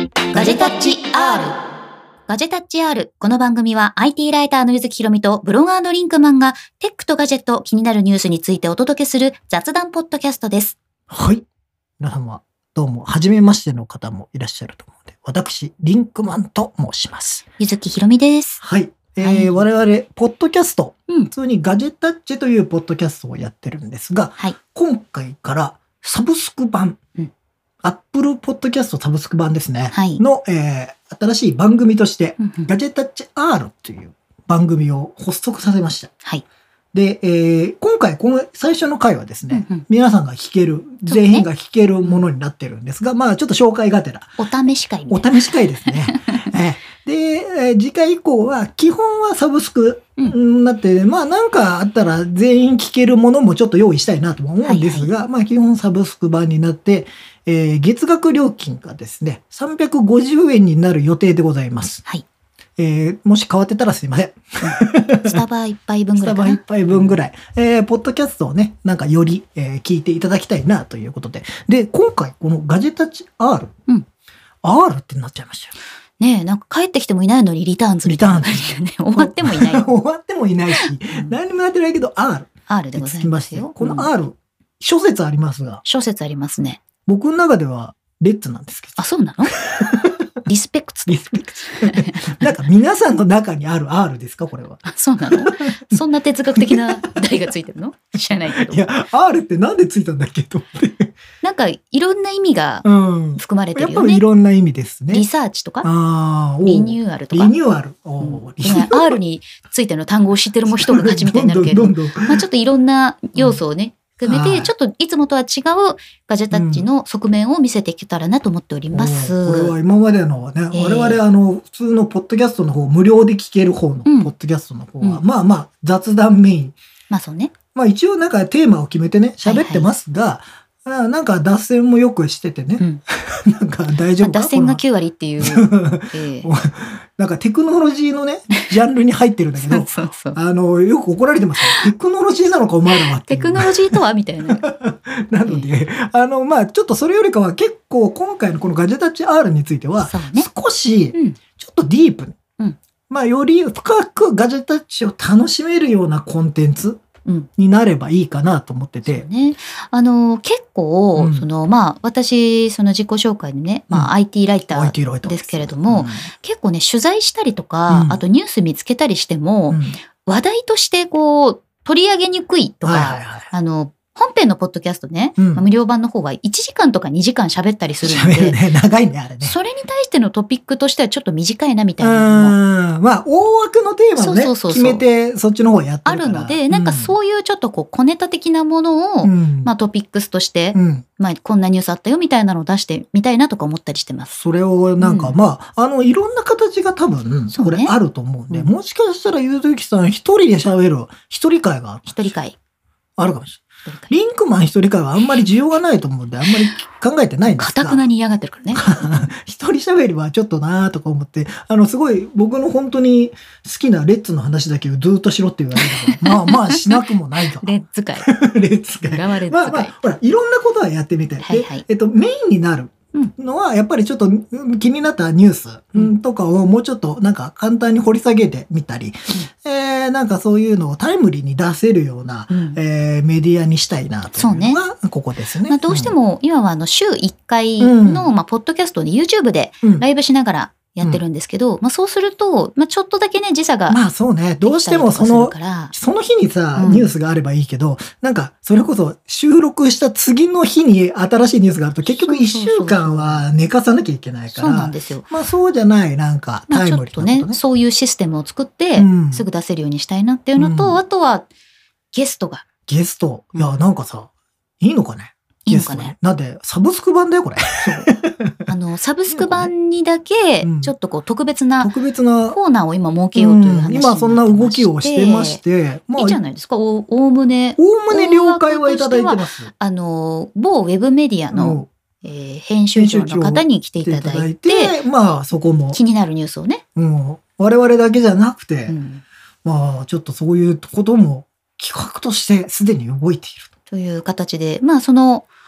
ェタッチ R。ガジェタッチ R。この番組は IT ライターのゆずきひろみとブロガーのリンクマンがテックとガジェット気になるニュースについてお届けする雑談ポッドキャストです。はい。皆様、どうも、はじめましての方もいらっしゃると思うので、私、リンクマンと申します。ゆずきひろみです。はい。えーはい我々、ポッドキャスト、うん普通にガジェタッチというポッドキャストをやってるんですが、はい今回からサブスク版、うんアップルポッドキャストサブスク版ですね、はいの、えー新しい番組として、うんうんガジェタッチ R という番組を発足させました。はい。で、えー今回、この最初の回はですね、うんうん皆さんが弾ける、そうね全員が弾けるものになってるんですが、まあちょっと紹介がてら、お試し会みたおいな。試し会です ね。ええで、えー次回以降は、基本はサブスクうになって、まあなんかあったら全員聴けるものもちょっと用意したいなとも思うんですが、まあ基本サブスク版になって、えー月額料金がですね、350円になる予定でございます。はい。えーもし変わってたらすいません。スタバ一杯分 スぐタらいかバな。一杯分ぐらい。えーポッドキャストをね、なんかより、えー聞いていただきたいなということで。で、今回、このガジェタッチ R。うん。 R ってなっちゃいましたよ。ねえ、なんか帰ってきてもいないのにリターンする。リターン。する。ね、 終わってもいな い終わってもいないし、何にもやってないけど R R でにござついきまましすて、よ。このうん R、諸説ありますが、小説ありますね。僕の中ではレッツなんですけど あ、。そうな のリスペクト。リスペクト。なんか皆さんの中にある R ですかこれは。あ、そ うなのそんな哲学的な題がついてるの知らないけどい。や、R ってなんでついたんだっけと思って。なんかいろんな意味がうん。含まれてやっるよぱりいね。ろんな意味ですね。リサーチとか、ああ、おうリニューアルとリか。ニューアル。おうんーごめん R についての単語を知ってるも人が勝ちみたいになるけれどどもん、どんどんどんまあちょっといろんな要素をね、含めはて、いちょっといつもとは違うガジェタッチの側面を見せていけたらなと思っております。もうこれは今までのね、ええ我々あの普通のポッドキャストの方無料で聞ける方のポうッんドキャストの方は、うまあまあ雑談メインまあそうね。まあ一応なんかテーマを決めてね喋ってますが、あなんか脱線もよくしててねう、ん。なんか大丈ま夫かあ脱線がこ9割っ ていう。のええなんかテクノロジーの ねジャンルに入ってるんだけそうどそう そう。あのよく怒られてますよテクノロジーなのかお前らはっていテうクノロジーとはみたいな。 なので、あの、まあ、ちょっとそれよりかは結構今回のこのガジェタッチ R については、そうね。少しうん。ちょっとディープに、うんまあ、より深くガジェタッチを楽しめるようなコンテンツうん。になればいいかなと思ってて、ね、あの結構、うんそのまあ私その自己紹介でね、まあ、IT ライター IT ライターですけれども、結構ね取材したりとか、うんあとニュース見つけたりしてうも、んうん話題としてこう取り上げにくいとか、はいはいはいあの本編のポッドキャストね、うんまあ無料版の方は1時間とか2時間喋ったりするの喋で、るね長いねあれね。それに対してのトピックとしてはちょっと短いなみうたんいなのもまあ大枠のテーマをねそうそうそう決そうめてそっちの方やってあるからるので、なんかそういうちょっとこう小ネタ的なものを、うん、うんまあ、トピックスとして、うんまあ、こんなニュースあったよみたいなのを出してみたいなとか思ったりしてます。それをなんか、うんまああのいろんな形が多分そうこねれあると思うんで、うんもしかしたらゆずきさん一人で喋る一人会が一人会。あるかもし一人れ会。ない。リンクマン一人会はあんまり需要がないと思うんであんまり考えてないんですかがたくなに嫌がってるか らね。一人喋りはちょっとなーとか思ってあのすごい僕の本当に好きなレッツの話だけをずっとしろって言われる からまあまあしなくもないかレレッツ会。ッツ会。浦和レッまあツま会あ。、ほら、いろんなことはやってみたい。はいではいえっと、メインになるうんのは、やっぱりちょっとうん気になったニュースうんうんとかをもうちょっとなんか簡単に掘り下げてみたり、えーなんかそういうのをタイムリーに出せるような、うんえーメディアにしたいなというのが、ここですね。まあ、どうしても今はあの週1回うの、まあ、ポッドキャストで YouTube でうん、うんライブしながらやってるんですけど、まあ、そうすると、まあ、ちょっとだけね、時差がまあそうね、どうしてもそでのきたりとかするそから、の日にさ、うんニュースがあればいいけど、なんか、それこそ収録した次の日に新しいニュースがあると、結局そう一そうそうそう週間は寝かさなきゃいけないかそうなんら、ですよ。まあそうじゃない、なんか、まタイあ、ちょムっリーとなねことね。そういうシステムを作って、うんすぐ出せるようにしたいなっていうのと、うんあとはゲストがゲスト。ういんや、なんかさ、いいのかねいいゲのスかトね。だって、サブスク版だよ、これ。あの、サブスク版にだけうん、ちょっとこう、特別な特別な、コーナーを今設けようという話うんになってまして、今そんな動きをしてまして、まいいじゃあ、ないですか。お、おおむね、おおむね了解はいただいてます。あの、某ウェブメディアの、うんえー編集長の方に来ていしてたいただだいいて、て、まあそこも、気になるニュースをね、うん我々だけじゃなくて、うんまあ、ちょっとそういうことも企画としてすでに動いていると。という形で、まあ、その、